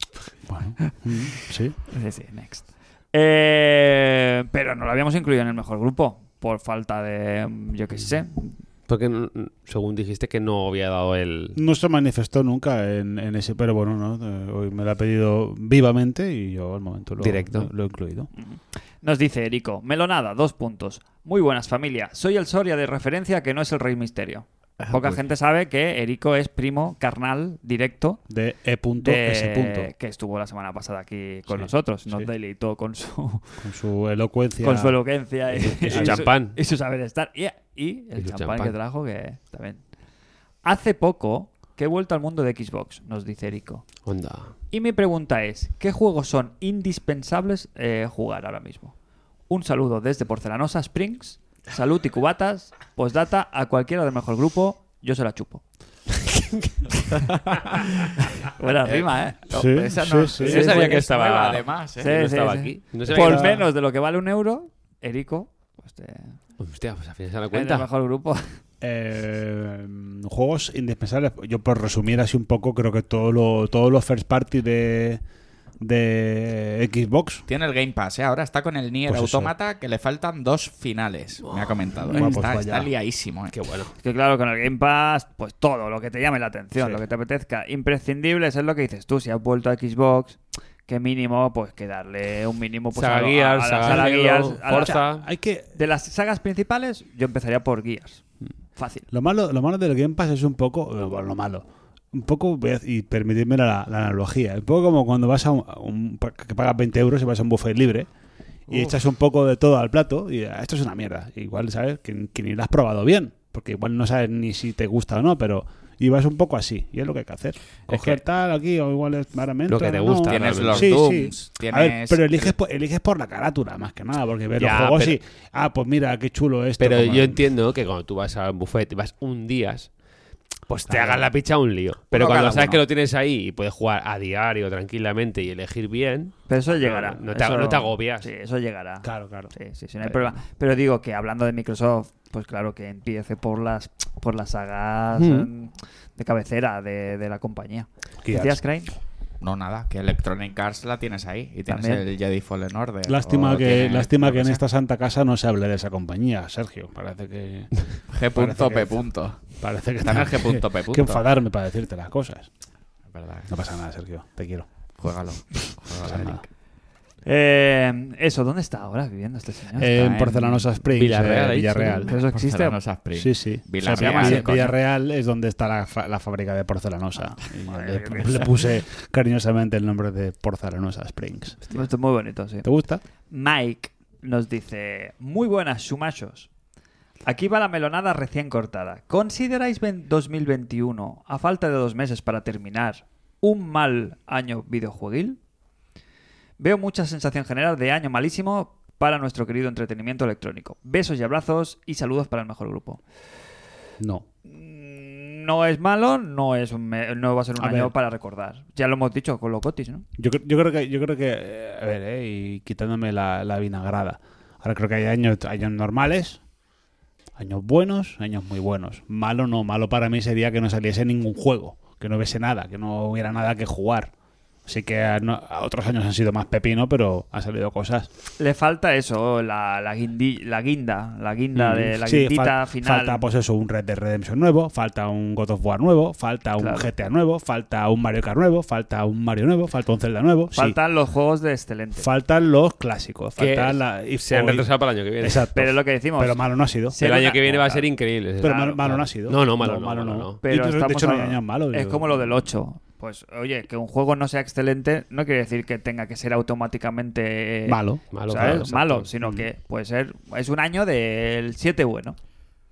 Bueno, mm, sí. sí, sí, next. Eh, pero no lo habíamos incluido en el mejor grupo. Por falta de, mm, yo qué sé, Porque n- n- según dijiste que no había dado el... No se manifestó nunca en, en ese, pero bueno, no, eh, hoy me lo ha pedido vivamente y yo al momento lo, Directo. lo, lo he incluido. Nos dice Erico, melonada, dos puntos. Muy buenas familia, soy el Soria de referencia que no es el Rey Misterio. Ah, Poca pues. gente sabe que Erico es primo carnal directo De E.S. de E punto, que estuvo la semana pasada aquí con Sí, nosotros. Nos sí. deleitó con su, con su elocuencia. con su elocuencia y, Y su y champán. y su saber estar. Y, y el Y su champán, que champán. trajo que también. Hace poco que he vuelto al mundo de Xbox, nos dice Erico. Onda. Y mi pregunta es, ¿qué juegos son indispensables eh, jugar ahora mismo? Un saludo desde Porcelanosa Springs, salud y cubatas, postdata a cualquiera del mejor grupo, yo se la chupo. Buena rima, ¿eh? Sí, pero esa sí, sí. Yo sabía fue- que es estaba- nueva, además, ¿eh? Sí, Yo no sí, estaba sí. aquí. No sabía que Por estaba- menos de lo que vale un euro, Erico, pues te... Hostia, pues al final se da el cuenta. mejor grupo. Eh, juegos indispensables. Yo, por resumir así un poco, creo que todo lo, todos los first party de, de Xbox. Tiene el Game Pass, ¿eh? Ahora está con el Nier Pues eso. Automata, que le faltan dos finales, me ha comentado. ¿eh? Buah, pues está, vaya. está liadísimo, ¿eh? Qué bueno. Es que claro, con el Game Pass, pues todo, lo que te llame la atención, Sí. lo que te apetezca. Imprescindibles es lo que dices tú, si has vuelto a Xbox, que mínimo, pues que darle un mínimo pues, Saga a, lo- a- Gears, a la Saga saga Halo, Gears, a la- Forza. Hay que. de las sagas principales, yo empezaría por Gears. Mm. Fácil. Lo malo, lo malo del Game Pass es un poco. Bueno, lo malo. Un poco, voy a- y permitidme la, la analogía. Un poco como cuando vas a un, a un- que pagas 20 euros y vas a un buffet libre y echas un poco de todo al plato y ah, esto es una mierda. Igual sabes que, que ni lo has probado bien, porque igual no sabes ni si te gusta o no, pero. Y vas un poco así, y es lo que hay que hacer. Coger tal aquí, o igual es meramente. Lo que te no. gusta, Tienes los Sí, sí. Dooms, A ver, tienes... pero eliges por, eliges por la carátula, más que nada, porque ver Ya, los juegos pero- y. Ah, pues mira, qué chulo esto. Pero como- yo entiendo que cuando tú vas a un buffet, y vas un día, pues te Claro. hagas la picha un lío. Pero cuando cada sabes que uno. lo tienes ahí y puedes jugar a diario tranquilamente y elegir bien, Pero eso llegará. no te- Eso- no te agobias. Sí, eso llegará. Claro, claro. Sí, sí, sí, no hay problema. Pero digo que hablando de Microsoft, pues claro que empiece por las por las sagas Mm. eh, de cabecera de, de la compañía. Gears. ¿Decías, Crane? No, nada, que Electronic Arts la tienes ahí. Y tienes También. el Jedi Fallen Order. Lástima o que, tienes- lástima yo que en sé, esta santa casa no se hable de esa compañía, Sergio. Parece que. parece que- G.P. punto. Parece que Está en el tengo G.P. que- Que punto. enfadarme para decirte las cosas. Es verdad, No pasa nada, Sergio. Te quiero. juégalo. No Juégalo, pasa nada. Pues Eric. Eh, eso, ¿dónde está ahora viviendo este señor? Eh, en en Porcelanosa Springs, Villarreal, eh, ahí, Villarreal. Pero eso existe. Porcelanos Asprin. Sí, sí. Villarreal, O sea, Villa- sí, coño. Villarreal es donde está la, fa- la fábrica de porcelanosa. Y le, le puse cariñosamente el nombre de Porcelanosa Springs. Esto es muy bonito, sí. ¿Te gusta? Mike nos dice: Muy buenas, sumachos. Aquí va la melonada recién cortada. ¿Consideráis ven- 2021, a falta de dos meses para terminar, un mal año videojueguil? Veo mucha sensación general de año malísimo para nuestro querido entretenimiento electrónico. Besos y abrazos y saludos para el mejor grupo. No. Mm, No es malo, no, es un me- no va a ser un A año ver. para recordar. Ya lo hemos dicho con los cotis, ¿no? Yo, cre- yo creo que, yo creo que eh, a ver, eh, y quitándome la, la vinagrada. Ahora creo que hay años, años normales, años buenos, años muy buenos. Malo no, malo para mí sería que no saliese ningún juego, que no hubiese nada, que no hubiera nada que jugar. Así que a no- a otros años han sido más pepino, pero han salido cosas. Le falta eso, la, la, guindi- la guinda, la guinda de la Mm, Sí, guindita fal- final. Falta, pues eso, un Red Dead Redemption nuevo, falta un God of War nuevo, falta un Claro. GTA nuevo, falta un Mario Kart nuevo, falta un Mario nuevo, falta un Zelda nuevo. sí. Faltan los juegos de excelente. Faltan los clásicos. Que Faltan la, y- se han o- retrasado para el año que viene. Exacto. Pero es lo que decimos. Pero malo no ha sido. Sí, El año Será- que viene va a Claro. ser increíble. Pero malo, Claro. malo no ha sido. No, no, malo no, malo no. Y pero de- de estamos hecho, no hay hablando- años malos. Es yo- como lo del 8. Pues, oye, que un juego no sea excelente no quiere decir que tenga que ser automáticamente eh, Malo. Mm. Malo, ¿sabes? claro, exacto. Malo, sino que puede ser. Es un año del 7 bueno.